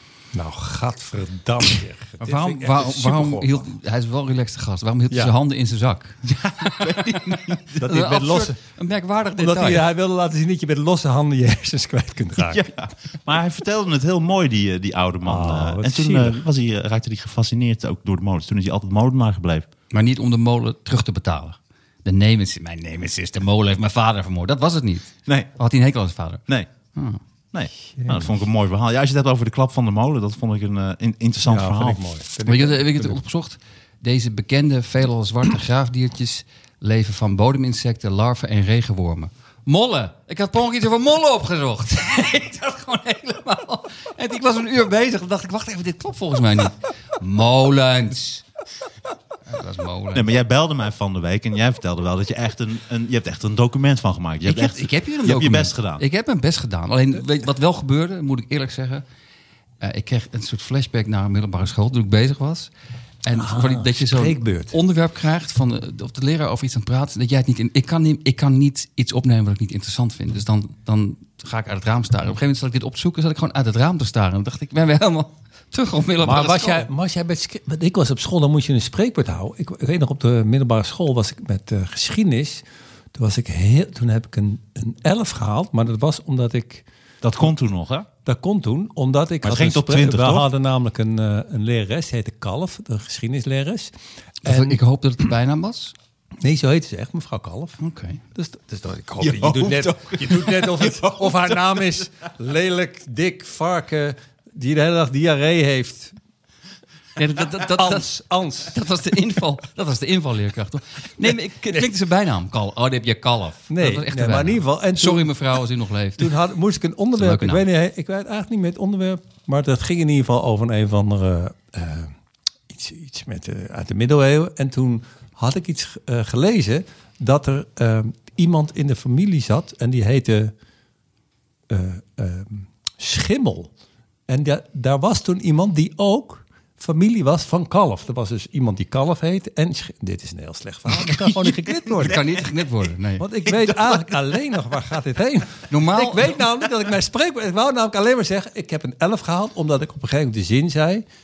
Nou, gadverdamme. zeg. Maar Dit waarom, vind ik echt waarom, een waarom supergolf. hield hij is wel een relaxte gast? Waarom hield hij Ja. zijn handen in zijn zak? Dat hij Een met absurd- losse... Een merkwaardig Omdat hij, detail. hij wilde laten zien dat je met losse handen je hersens kwijt kunt raken. Ja, maar hij vertelde het heel mooi, die, eh, die oude man. Oh, Eh, wat en toen zielig. eh, was hij, eh, raakte hij gefascineerd ook door de molens. Toen is hij altijd molenaar gebleven. Maar niet om de molen terug te betalen. De nemesis, mijn nemesis, de molen heeft mijn vader vermoord. Dat was het niet. Nee, Had hij een hekel aan zijn vader? nee. Oh, Nee, nou, dat vond ik een mooi verhaal. Ja, als je het hebt over de klap van de molen, dat vond ik een eh, in- interessant Ja, verhaal. vind ik mooi. Vind Weet ik- je, wat- weet je wat ik heb opgezocht? Deze bekende, veelal zwarte graafdiertjes leven van bodeminsecten, larven en regenwormen. Mollen! Ik had per ongeluk iets over mollen opgezocht. ik dacht gewoon helemaal... En ik was een uur bezig. Toen dacht ik, wacht even, dit klopt volgens mij niet. Molens! Dat was molen. Nee, maar jij belde mij van de week en jij vertelde wel dat je echt een, een je hebt echt een document van gemaakt. Je Ik hebt heb, echt, ik heb hier een je hebt je document. best gedaan. Ik heb mijn best gedaan. Alleen weet, je wat wel gebeurde, moet ik eerlijk zeggen. Eh, ik kreeg een soort flashback naar een middelbare school toen ik bezig was. En Ah, van die- dat je zo'n spreekbeurt. onderwerp krijgt van de, of de leraar over iets aan het praten. Dat jij het niet in. Ik kan niet, ik kan niet iets opnemen wat ik niet interessant vind. Dus dan, dan ga ik uit het raam staren. Op een gegeven moment zat ik dit opzoeken, zat ik gewoon uit het raam te staren. En dan dacht ik, ben weer helemaal terug op middelbare Maar was school. jij, was jij bij sk- want ik was op school, dan moest je een spreekwoord houden. Ik, ik weet nog, op de middelbare school was ik met eh, geschiedenis. Toen, was ik heel, toen heb ik een, een elf gehaald, maar dat was omdat ik... Dat kon toen nog, hè? Dat kon toen, omdat ik Maar het ging had tot een spree- 20, We toch? hadden namelijk een, eh, een lerares, die heette Kalf, de geschiedenislerares. Of En, Ik hoop dat het er bijna was. nee, zo heette ze echt, mevrouw Kalf. Oké. Dus, dus dat, ik hoop, Je je, doet hoopt net, je doet net of, het- of haar naam is lelijk, dik, varken, die de hele dag diarree heeft. Nee, dat, dat, dat, dat, Ans, ans. Dat was de inval. Dat was de invalleerkracht, toch? Nee, maar ik het klinkt zijn bijnaam. Kal. Oh, dit heb je kalf. Nee, dat was echt nee, een maar in bijnaam. ieder geval- en toen- Sorry mevrouw, als u nog leeft. Toen had, moest ik een onderwerp. Leuke Ik naam. weet, niet, ik weet eigenlijk niet meer het onderwerp. Maar dat ging in ieder geval over een, een of andere. eh, iets, iets met, eh, uit de middeleeuwen. En toen had ik iets eh, gelezen dat er eh, iemand in de familie zat en die heette eh, ehm, Schimmel. En da- daar was toen iemand die ook familie was van Kalf. Er was dus iemand die Kalf heet en... Sch- Dit is een heel slecht verhaal, dat kan gewoon niet geknipt worden. Het kan niet geknipt worden, nee. Want ik weet eigenlijk alleen nog waar gaat dit heen. Normaal- Ik weet namelijk dat ik mijn spreekwoord... Ik wou namelijk alleen maar zeggen, ik heb een 11 gehaald... omdat ik op een gegeven moment de zin zei...